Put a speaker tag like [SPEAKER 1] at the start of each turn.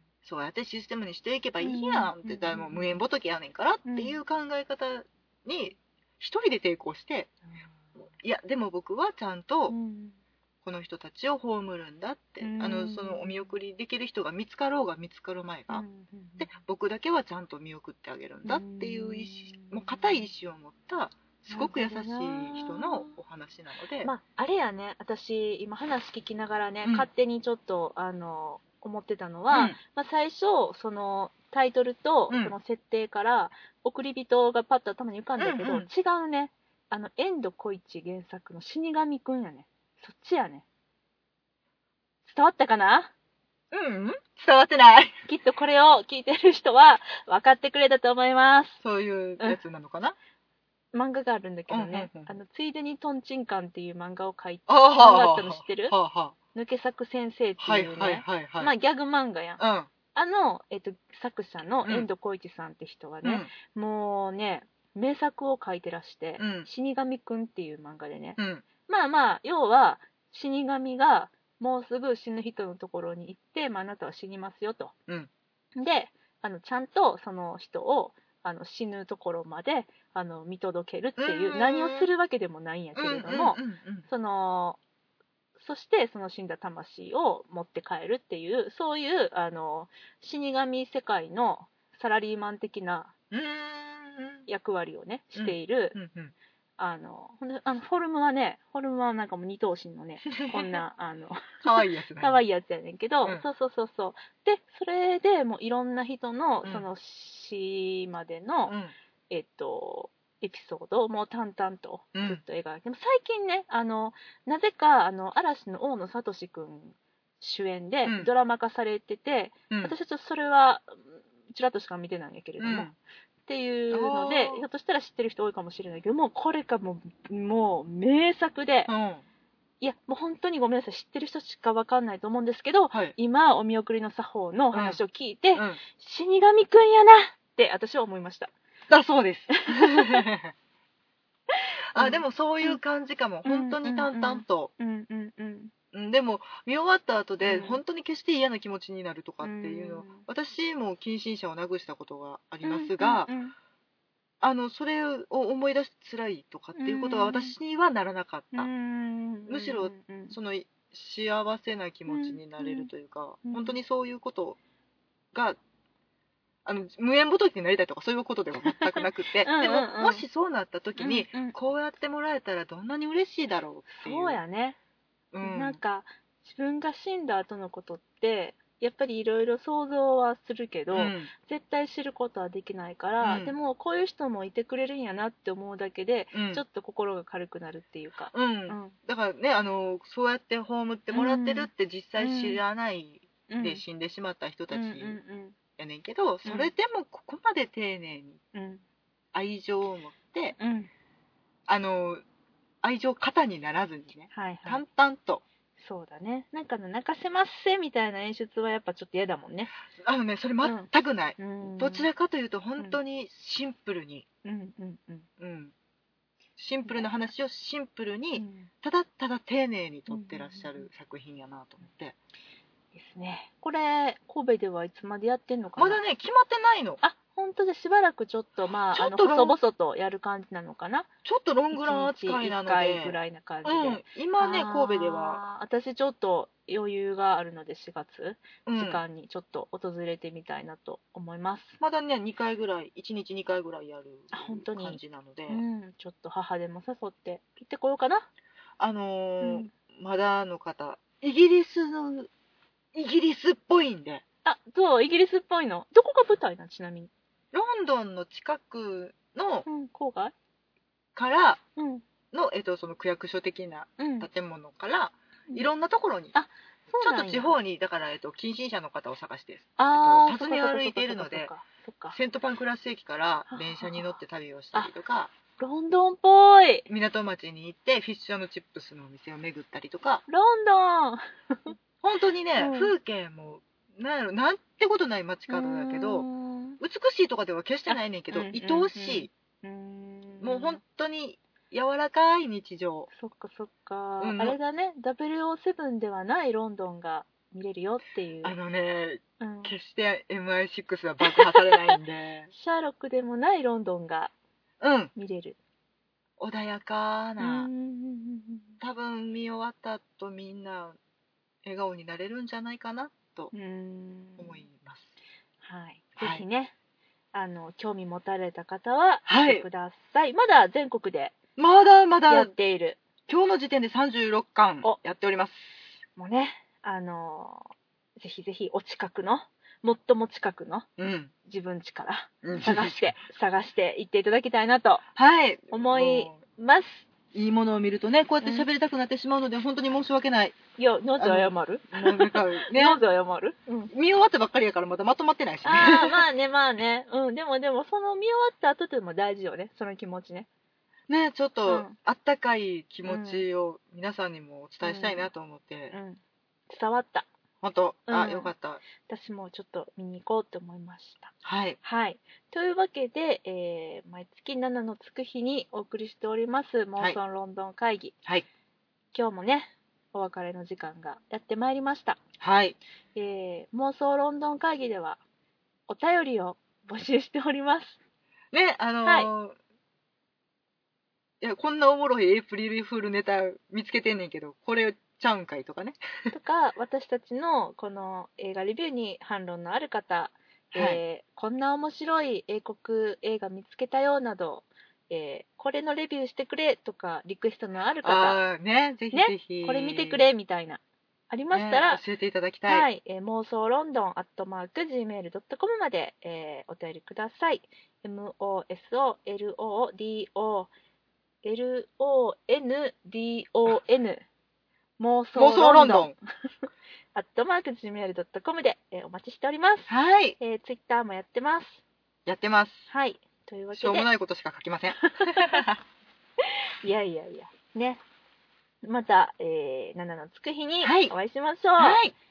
[SPEAKER 1] そうやってシステムにしていけばいいやんって、
[SPEAKER 2] うん
[SPEAKER 1] だからもう無縁仏やねんからっていう考え方に一人で抵抗して、いやでも僕はちゃんと
[SPEAKER 2] うん
[SPEAKER 1] この人たちを葬るんだって、
[SPEAKER 2] うん
[SPEAKER 1] あのそのお見送りできる人が見つかろうが見つかる前が、
[SPEAKER 2] うんうんうん
[SPEAKER 1] で僕だけはちゃんと見送ってあげるんだっていう意志、もう固い意志を持ったすごく優しい人のお話なので、
[SPEAKER 2] まああれやね私今話聞きながらね
[SPEAKER 1] うん
[SPEAKER 2] 勝手にちょっとあの思ってたのは
[SPEAKER 1] うん
[SPEAKER 2] まあ、最初そのタイトルとそ
[SPEAKER 1] うん
[SPEAKER 2] の設定から送り人がパッと頭に浮かんだけど、
[SPEAKER 1] うんうん
[SPEAKER 2] 違うねあの遠藤浩一原作の「死神くん」やねそっちやね伝わったかな
[SPEAKER 1] うんうん伝わってない
[SPEAKER 2] きっとこれを聞いてる人は分かってくれたと思います
[SPEAKER 1] そういうやつなのか な、
[SPEAKER 2] 漫画があるんだけどね、
[SPEAKER 1] うんうんうん
[SPEAKER 2] あのついでに「とんちんかん」っていう漫画を書いて
[SPEAKER 1] ああ
[SPEAKER 2] 漫画っての知ってる
[SPEAKER 1] はあはあ
[SPEAKER 2] 抜け作先生って
[SPEAKER 1] はいいう
[SPEAKER 2] ね、
[SPEAKER 1] はいはいはい
[SPEAKER 2] まあギャグ漫画やん
[SPEAKER 1] うん
[SPEAKER 2] あの、えっと、作者の遠藤浩一さんって人はね、もうね名作を書いてらして
[SPEAKER 1] うん
[SPEAKER 2] 「死神くん」っていう漫画でね、
[SPEAKER 1] うんうん
[SPEAKER 2] まあまあ要は死神がもうすぐ死ぬ人のところに行って、まあ、あなたは死にますよと。
[SPEAKER 1] うん
[SPEAKER 2] であのちゃんとその人をあの死ぬところまであの見届けるっていううん何をするわけでもないんやけれども
[SPEAKER 1] うんうんうん
[SPEAKER 2] そのそしてその死んだ魂を持って帰るっていうそういうあの死神世界のサラリーマン的な
[SPEAKER 1] うんうん
[SPEAKER 2] 役割をねしている、
[SPEAKER 1] うんうん
[SPEAKER 2] あのほんであのフォルムはねフォルムはなんかもう二頭身のねこんなあの
[SPEAKER 1] 可愛いやつ
[SPEAKER 2] 可愛
[SPEAKER 1] い
[SPEAKER 2] いやつやねんけど、
[SPEAKER 1] うん
[SPEAKER 2] そうそうそうそうでそれでもういろんな人の
[SPEAKER 1] うん
[SPEAKER 2] その死までの、
[SPEAKER 1] うん
[SPEAKER 2] えっとエピソードをもう淡々と
[SPEAKER 1] うん
[SPEAKER 2] ずっと描いて、でも最近ねあのなぜかあの嵐の大野智くん主演で
[SPEAKER 1] うん
[SPEAKER 2] ドラマ化されてて、
[SPEAKER 1] うん
[SPEAKER 2] 私はちょっとそれはうんちらっとしか見てないんやけれども、
[SPEAKER 1] うん
[SPEAKER 2] っていうので
[SPEAKER 1] あー
[SPEAKER 2] ひょっとしたら知ってる人多いかもしれないけどもうこれがもうもう名作で、
[SPEAKER 1] うん
[SPEAKER 2] いやもう本当にごめんなさい知ってる人しかわかんないと思うんですけど
[SPEAKER 1] はい
[SPEAKER 2] 今お見送りの作法のお話を聞いて、
[SPEAKER 1] うん
[SPEAKER 2] 死神くんやなって私は思いました
[SPEAKER 1] だそう です
[SPEAKER 2] うん
[SPEAKER 1] あでもそういう感じかも
[SPEAKER 2] うん
[SPEAKER 1] 本当に淡々と
[SPEAKER 2] うんうんうん
[SPEAKER 1] うんでも見終わった後で
[SPEAKER 2] うん
[SPEAKER 1] 本当に決して嫌な気持ちになるとかっていう
[SPEAKER 2] う
[SPEAKER 1] の
[SPEAKER 2] ん
[SPEAKER 1] 私も近親者をなくしたことがあり
[SPEAKER 2] い
[SPEAKER 1] ますがあのそれを思い出して辛いとかっていうことは私にはならなかった
[SPEAKER 2] む
[SPEAKER 1] むしろその幸せな気持ちになれるというか、
[SPEAKER 2] うんうん
[SPEAKER 1] 本当にそういうことがあの無縁仏になりたいとかそういうことでは全くなくて
[SPEAKER 2] うんうんうん
[SPEAKER 1] でももしそうなった時に、
[SPEAKER 2] うんうん
[SPEAKER 1] こうやってもらえたらどんなに嬉しいだろうっていう
[SPEAKER 2] そうやね、
[SPEAKER 1] うん
[SPEAKER 2] なんか自分が死んだ後のことってやっぱりいろいろ想像はするけど、
[SPEAKER 1] うん
[SPEAKER 2] 絶対知ることはできないから、
[SPEAKER 1] うん
[SPEAKER 2] でもこういう人もいてくれるんやなって思うだけで、
[SPEAKER 1] うん
[SPEAKER 2] ちょっと心が軽くなるっていうか、
[SPEAKER 1] う、
[SPEAKER 2] うんん
[SPEAKER 1] だからねあのそうやって葬ってもらってるって実際知らない
[SPEAKER 2] うん、
[SPEAKER 1] で死んでしまった人たち
[SPEAKER 2] うんうん
[SPEAKER 1] やねんけど、それでもここまで丁寧に
[SPEAKER 2] うん
[SPEAKER 1] 愛情を持って
[SPEAKER 2] うんうん
[SPEAKER 1] あの愛情型にならずにね
[SPEAKER 2] はいはい
[SPEAKER 1] 淡々と
[SPEAKER 2] そうだねなんかの泣かせまっせみたいな演出はやっぱちょっと嫌だもんね
[SPEAKER 1] あのねそれ全くない、
[SPEAKER 2] うん
[SPEAKER 1] どちらかというと本当にシンプルに、
[SPEAKER 2] うんうんうん
[SPEAKER 1] うん、シンプルな話をシンプル
[SPEAKER 2] う
[SPEAKER 1] に
[SPEAKER 2] ん
[SPEAKER 1] ただただ丁寧に撮ってらっしゃる作品やなと思って
[SPEAKER 2] ですねこれ神戸ではいつまでやってんのかな
[SPEAKER 1] まだね決まってないの
[SPEAKER 2] あ本当でしばらくちょっとまあ
[SPEAKER 1] ちょっと
[SPEAKER 2] あの細々とやる感じなのかな
[SPEAKER 1] ちょっとロングラン
[SPEAKER 2] 1日
[SPEAKER 1] 扱いな
[SPEAKER 2] 1
[SPEAKER 1] ので
[SPEAKER 2] 回ぐらいな感じで、
[SPEAKER 1] うん、今ね神戸では、
[SPEAKER 2] あー私ちょっと余裕があるので4月
[SPEAKER 1] うん
[SPEAKER 2] 時間にちょっと訪れてみたいなと思います、
[SPEAKER 1] まだね2回ぐらい1日2回ぐらいやる
[SPEAKER 2] あ本当に
[SPEAKER 1] 感じなので、
[SPEAKER 2] うん、ちょっと母でも誘って行ってこようかな、
[SPEAKER 1] あのー
[SPEAKER 2] うん
[SPEAKER 1] まだの方イギリスのイギリスっぽいんで
[SPEAKER 2] あそうイギリスっぽいのどこが舞台なんちなみに、
[SPEAKER 1] ロンドンの近くの
[SPEAKER 2] うん、郊外
[SPEAKER 1] から
[SPEAKER 2] うん
[SPEAKER 1] の,、えっとその区役所的な
[SPEAKER 2] うん
[SPEAKER 1] 建物から
[SPEAKER 2] うん
[SPEAKER 1] いろんなところに、
[SPEAKER 2] あ
[SPEAKER 1] ちょっと地方
[SPEAKER 2] に
[SPEAKER 1] にだから、えっと近親者の方を探して
[SPEAKER 2] あー
[SPEAKER 1] えっと訪ね歩いているので
[SPEAKER 2] そっかそっかそっかそっか
[SPEAKER 1] セントパンクラス駅から電車に乗って旅をしたりとか
[SPEAKER 2] ロンドンっぽい
[SPEAKER 1] 港町に行ってフィッシュチップスのお店を巡ったりとか
[SPEAKER 2] ロンドン
[SPEAKER 1] 本当にね、
[SPEAKER 2] うん
[SPEAKER 1] 風景もなんやろなんてことない街角だけど、
[SPEAKER 2] うーん
[SPEAKER 1] 美しいとかでは決してないねんけど、
[SPEAKER 2] あうんうん
[SPEAKER 1] 愛おし
[SPEAKER 2] うーん
[SPEAKER 1] い、もう本当に柔らかい日常
[SPEAKER 2] そっかそっか、
[SPEAKER 1] うん
[SPEAKER 2] あれだね007ではないロンドンが見れるよっていう、
[SPEAKER 1] あのね
[SPEAKER 2] うんシ
[SPEAKER 1] 決して MI6 は爆破されない んで
[SPEAKER 2] ャーロックでもないロンドンが
[SPEAKER 1] うん
[SPEAKER 2] 見れる
[SPEAKER 1] 穏やかな、
[SPEAKER 2] うんうんうん
[SPEAKER 1] 多分見終わった後みんな笑顔になれるんじゃないかなと
[SPEAKER 2] うんうんうーん
[SPEAKER 1] 思います、
[SPEAKER 2] はい、ぜ
[SPEAKER 1] はい
[SPEAKER 2] ひねあの興味持たれた方は
[SPEAKER 1] はい
[SPEAKER 2] 来てください、まだ全国で
[SPEAKER 1] まだま
[SPEAKER 2] や
[SPEAKER 1] だ
[SPEAKER 2] っている
[SPEAKER 1] 今日の時点で36巻
[SPEAKER 2] お
[SPEAKER 1] やっております
[SPEAKER 2] もうねあのぜひぜひお近くの最も近くの
[SPEAKER 1] うん
[SPEAKER 2] 自分家から
[SPEAKER 1] うん
[SPEAKER 2] 探して探して行っていただきたいなと
[SPEAKER 1] はい
[SPEAKER 2] 思い
[SPEAKER 1] もう
[SPEAKER 2] ます
[SPEAKER 1] いいものを見るとね、こうやって喋りたくなってしまうので、本当に申し訳ない。
[SPEAKER 2] いや、なぜ謝る
[SPEAKER 1] もうなんか ね、
[SPEAKER 2] なぜ謝る、うん、
[SPEAKER 1] 見終わったばっかりやからまだまとまってないしね。
[SPEAKER 2] ああ、まあね、まあね。うん、でもでも、その見終わった後でも大事よね、その気持ちね。
[SPEAKER 1] ね、ちょっ
[SPEAKER 2] う
[SPEAKER 1] と
[SPEAKER 2] ん
[SPEAKER 1] あったかい気持ちを皆さんにもお伝えしたいなと思って、
[SPEAKER 2] うん。伝わった。
[SPEAKER 1] 本当、
[SPEAKER 2] う
[SPEAKER 1] あ、
[SPEAKER 2] ん
[SPEAKER 1] よかった。
[SPEAKER 2] 私もちょっと見に行こうって思いました。
[SPEAKER 1] はい。
[SPEAKER 2] はい。というわけで、えー毎月7のつく日にお送りしております、
[SPEAKER 1] は
[SPEAKER 2] 妄
[SPEAKER 1] い
[SPEAKER 2] 想ロンドン会議。
[SPEAKER 1] はい。
[SPEAKER 2] 今日もね、お別れの時間がやってまいりました。
[SPEAKER 1] はい。
[SPEAKER 2] えー、妄想ロンドン会議では、お便りを募集しております。
[SPEAKER 1] ね、あのーい、や、こんなおもろいエイプリルフールネタ見つけてんねんけど、これちゃうんかいとかね。
[SPEAKER 2] とか私たちのこの映画レビューに反論のある方、
[SPEAKER 1] はい。
[SPEAKER 2] えーこんな面白い英国映画見つけたよなど、えーこれのレビューしてくれとかリクエストのある方
[SPEAKER 1] ああ、ね、ぜひ
[SPEAKER 2] ね
[SPEAKER 1] ぜひ、
[SPEAKER 2] これ見てくれみたいなありましたら、
[SPEAKER 1] ね教えていただきたい。
[SPEAKER 2] はい、えー妄想ロンドンアットマーク Gmail.com まで、えーお便りください。MOSOLODO,LONDON 妄
[SPEAKER 1] 妄
[SPEAKER 2] 想
[SPEAKER 1] 想
[SPEAKER 2] ロ
[SPEAKER 1] ロ
[SPEAKER 2] ン
[SPEAKER 1] ン
[SPEAKER 2] ド
[SPEAKER 1] ド
[SPEAKER 2] ン
[SPEAKER 1] ン。
[SPEAKER 2] アットマーク Gmail.com で、えーお待ちしております。
[SPEAKER 1] はい。
[SPEAKER 2] えー、ツイッターもやってます。
[SPEAKER 1] やってます。
[SPEAKER 2] はい。というわけ
[SPEAKER 1] しょうも
[SPEAKER 2] で、
[SPEAKER 1] ないことしか書きません。
[SPEAKER 2] いやいやいや、ね。また、えー、7のつく日に
[SPEAKER 1] はい
[SPEAKER 2] お会いしましょう。
[SPEAKER 1] はい。